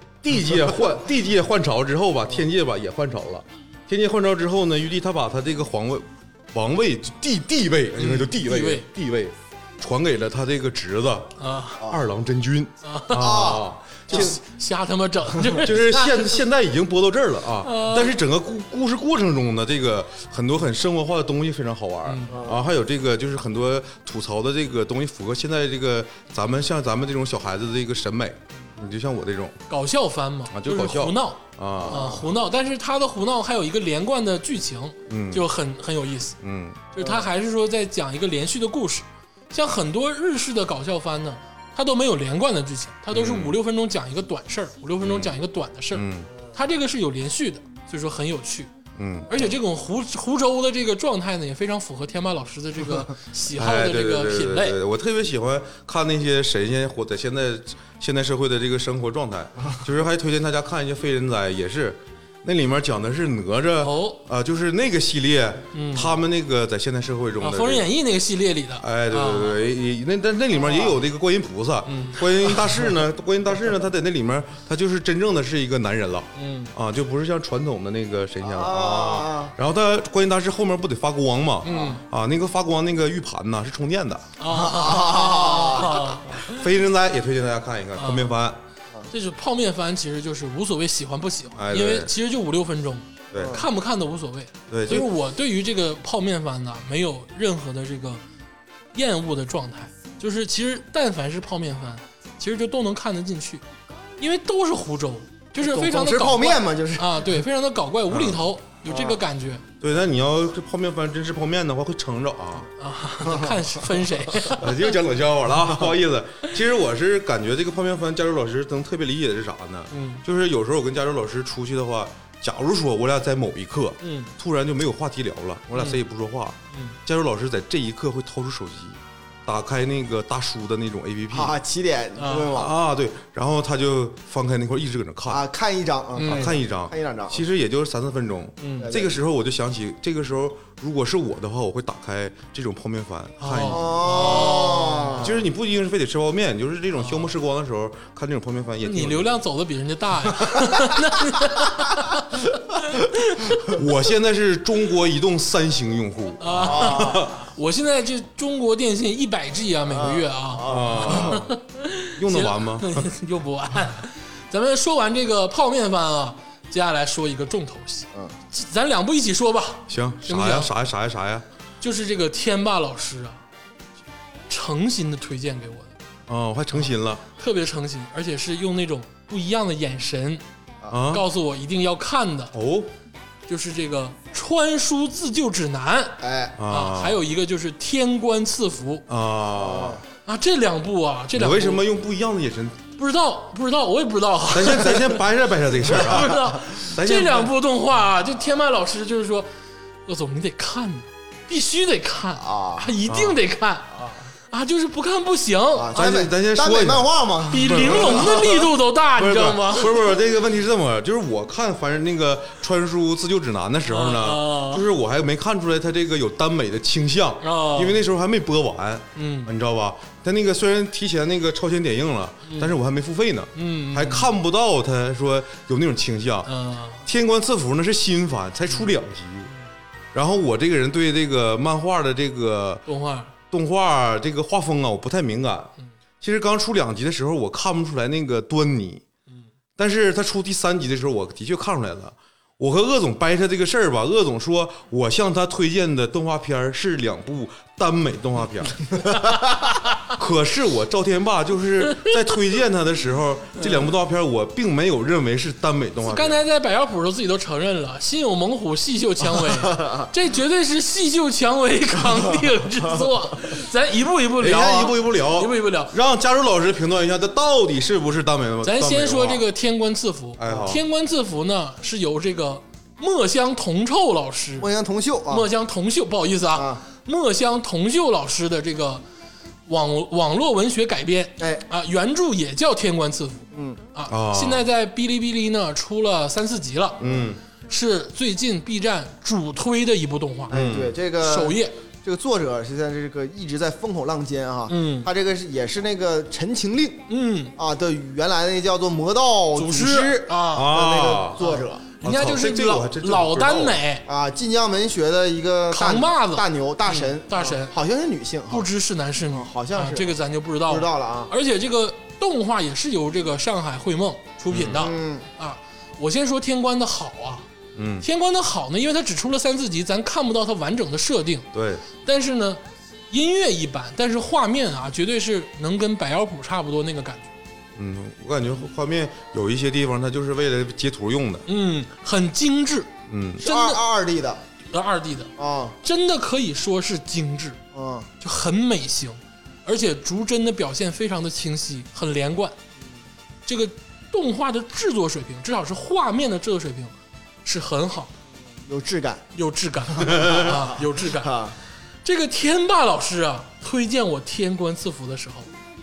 地界换 地界换朝之后吧，天界吧也换朝了。天界换朝之后呢，玉帝他把他这个皇位、王位、地地位，应该就地位、地位地位传给了他这个侄子啊二郎真君啊。就现瞎他妈整，就是就是现现在已经播到这儿了 哦啊，但是整个故故事过程中呢，这个很多很生活化的东西非常好玩儿嗯啊，还有这个就是很多吐槽的这个东西符合现在这个咱们像咱们这种小孩子的这个审美，你就像我这种搞笑番嘛，啊就就搞是笑胡闹啊，啊，胡闹。但是他的胡闹还有一个连贯的剧情，嗯就很很有意思，嗯就是他还是说在讲一个连续的故事，像很多日式的搞笑番呢。它都没有连贯的剧情，它都是五六分钟讲一个短事儿，五六分钟讲一个短的事儿。嗯它这个是有连续的，所以说很有趣。嗯，而且这种湖湖州的这个状态呢，也非常符合天霸老师的这 个喜好哎，的这对对个对品对对类。对，我特别喜欢看那些神仙活在现在现代社会的这个生活状 态，就是还推荐大家看一些《非人哉》，也是那里面讲的是哪吒哦，嗯啊，就是那个系列，他们那个在现代社会中啊，的《这封个神演义》那个系列里的，哎，对对啊，对，也也那但那里面也有这个观音菩萨， 观音大士呢，观音大士呢，他在那里面他就是真正的是一个男人了，嗯啊，就不是像传统的那个神仙了啊然后他观音大士后面不得发光吗？嗯，啊，那个发光那个玉盘呐是充电的，啊，非人哉也推荐大家看一看，昆明番，这是泡面番，其实就是无所谓喜欢不喜哎欢，对因为其实就五六分钟，对看不看都无所谓。对，所以就我对于这个泡面番呢，没有任何的这个厌恶的状态，就是其实但凡是泡面番，其实就都能看得进去，因为都是湖州，就是非常总的 吃搞泡怪面嘛，就是啊，对，非常的搞怪，无厘头，有这个感觉对，那你要这泡面番真吃泡面的话会撑着啊。啊，看是分谁 呃又讲冷笑话了啊， 不好意思。其实我是感觉这个泡面番，加州老师能特别理解的是啥呢？嗯，就是有时候我跟加州老师出去的话，假如说我俩在某一刻，嗯突然就没有话题聊了，我俩谁也不说话，嗯，佳茹老师在这一刻会掏出手机，打开那个大叔的那种 A P P 啊，起点啊互联网啊，对，然后他就翻开那块儿一直搁那看，啊，看一张啊，嗯看一张，看一两张其实也就是三四分钟。嗯这个时候我就想起，这个时候如果是我的话，我会打开这种泡面番看一眼。哦，就是你不一定是非得吃泡面，就是这种消磨时光的时候看这种泡面番也挺你有流量走的比人家大呀，我现在是中国移动三星用户哦我现在这中国电信一百 G 啊，每个月啊， 啊，用得完吗？又不完。咱们说完这个泡面番啊，接下来说一个重头戏，嗯咱两部一起说吧，行，行不啥呀？行啥呀？啥呀？啥呀？就是这个天霸老师啊，诚心的推荐给我的，啊，我还成心了特别诚心，而且是用那种不一样的眼神啊！告诉我一定要看的，哦就是这个《穿书自救指南》哎，啊，啊还有一个就是《天官赐福》啊！啊，这两部啊，这我两部为什么用不一样的眼神？不知道？不知道，我也不知道啊。咱先咱先掰扯掰扯这个事儿不 啊！知道咱先这两部动画啊，这天麦老师就是说，鄂总你得看，必须得看啊一定得看啊就是不看不行，啊咱先耽美咱先说耽一下美漫画嘛，比玲珑的密度都大，不你是知不道是吗？不是不是，这个问题是这么，就是我看凡是那个《穿书自救指南》的时候啊呢，就是我还没看出来他这个有耽美的倾向啊，因为那时候还没播完，嗯你知道吧？他那个虽然提前那个超前点映了，但是我还没付费呢，嗯还看不到他说有那种倾向。嗯、天官赐福呢是新番，才出两集。然后我这个人对这个漫画的这个动画动画这个画风啊，我不太敏感。其实刚出两集的时候，我看不出来那个端倪。但是他出第三集的时候，我的确看出来了。我和鄂总掰扯这个事儿吧，鄂总说我向他推荐的动画片儿是两部耽美动画片儿， 可是我赵天霸就是在推荐他的时候，这两部动画片儿我并没有认为是耽美动画刚片儿。才在百药谱的时候自己都承认啊了，心有猛虎，细嗅 蔷薇，这绝对是细嗅蔷薇扛鼎之 作。咱一步一步人聊啊、家哎一步一步聊，一步一步聊。让加州老师评断一下，他到底是不是耽美动画？咱先说耽这美动个天官赐福。哎好天官赐福呢是由这个墨香铜臭老师，梦阳同秀啊，墨香铜臭，不好意思啊啊，墨香铜臭老师的这个网网络文学改编。哎，啊，原著也叫《天官赐福》，嗯啊，哦现在在哔哩哔哩呢出了三四集了，嗯，是最近 B 站主推的一部动画，哎，对这个首页，这个作者现在这个一直在风口浪尖啊，嗯他这个是也是那个《陈情令》嗯，啊的原来那叫做魔道祖哦师师啊，的那啊个，作者人家就是这这个我老还真老不知道耽美，啊，晋江文学的一个大扛把子大牛大神大神啊好像是女性，不知是男是女，好像啊是这个咱就不知道不了，知道了啊，而且这个动画也是由这个上海绘梦出品的、嗯啊。我先说天官的好啊，嗯天官的好呢，因为它只出了三四集，咱看不到它完整的设定，对，但是呢，音乐一般，但是画面啊，绝对是能跟百妖谱差不多那个感觉，嗯，我感觉画面有一些地方它就是为了截图用的，嗯，很精致，嗯，真二的二二 D 的呃二 D 的，啊真的可以说是精致，啊，就很美型，而且逐帧的表现非常的清晰，很连贯。这个动画的制作水平，至少是画面的制作水平是很好，有质感有质感啊，有质感。啊，这个天霸老师啊，推荐我《天官赐福》的时候，